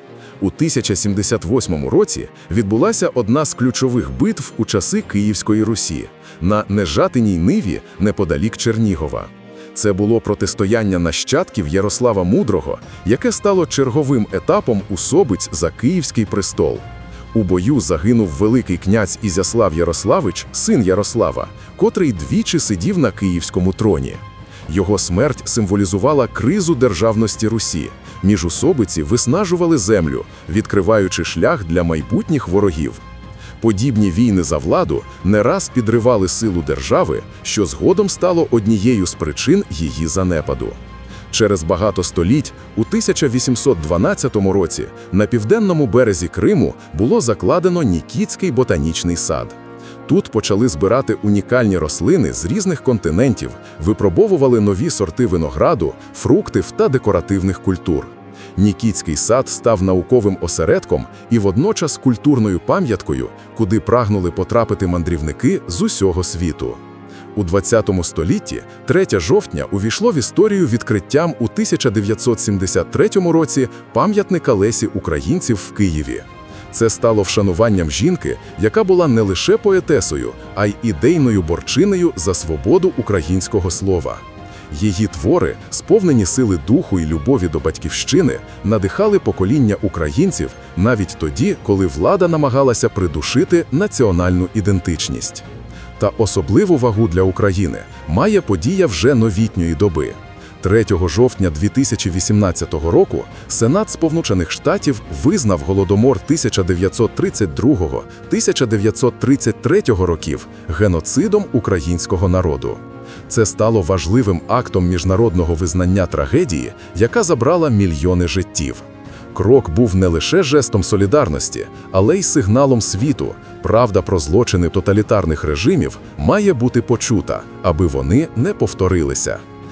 У 1078 році відбулася одна з ключових битв у часи Київської Русі на Нежатиній ниві неподалік Чернігова. Це було протистояння нащадків Ярослава Мудрого, яке стало черговим етапом усобиць за Київський престол. У бою загинув великий князь Ізяслав Ярославич, син Ярослава, котрий двічі сидів на київському троні. Його смерть символізувала кризу державності Русі. Міжусобиці виснажували землю, відкриваючи шлях для майбутніх ворогів. Подібні війни за владу не раз підривали силу держави, що згодом стало однією з причин її занепаду. Через багато століть у 1812 році на південному березі Криму було закладено Нікітський ботанічний сад. Тут почали збирати унікальні рослини з різних континентів, випробовували нові сорти винограду, фруктів та декоративних культур. Нікітський сад став науковим осередком і водночас культурною пам'яткою, куди прагнули потрапити мандрівники з усього світу. У 20 столітті 3 жовтня увійшло в історію відкриттям у 1973 році пам'ятника Лесі українців в Києві. Це стало вшануванням жінки, яка була не лише поетесою, а й ідейною борчинею за свободу українського слова. Її твори, сповнені сили духу і любові до батьківщини, надихали покоління українців навіть тоді, коли влада намагалася придушити національну ідентичність. Та особливу вагу для України має подія вже новітньої доби. 3 жовтня 2018 року Сенат Сполучених Штатів визнав голодомор 1932-1933 років геноцидом українського народу. Це стало важливим актом міжнародного визнання трагедії, яка забрала мільйони життів. Крок був не лише жестом солідарності, але й сигналом світу. Правда про злочини тоталітарних режимів має бути почута, аби вони не повторилися.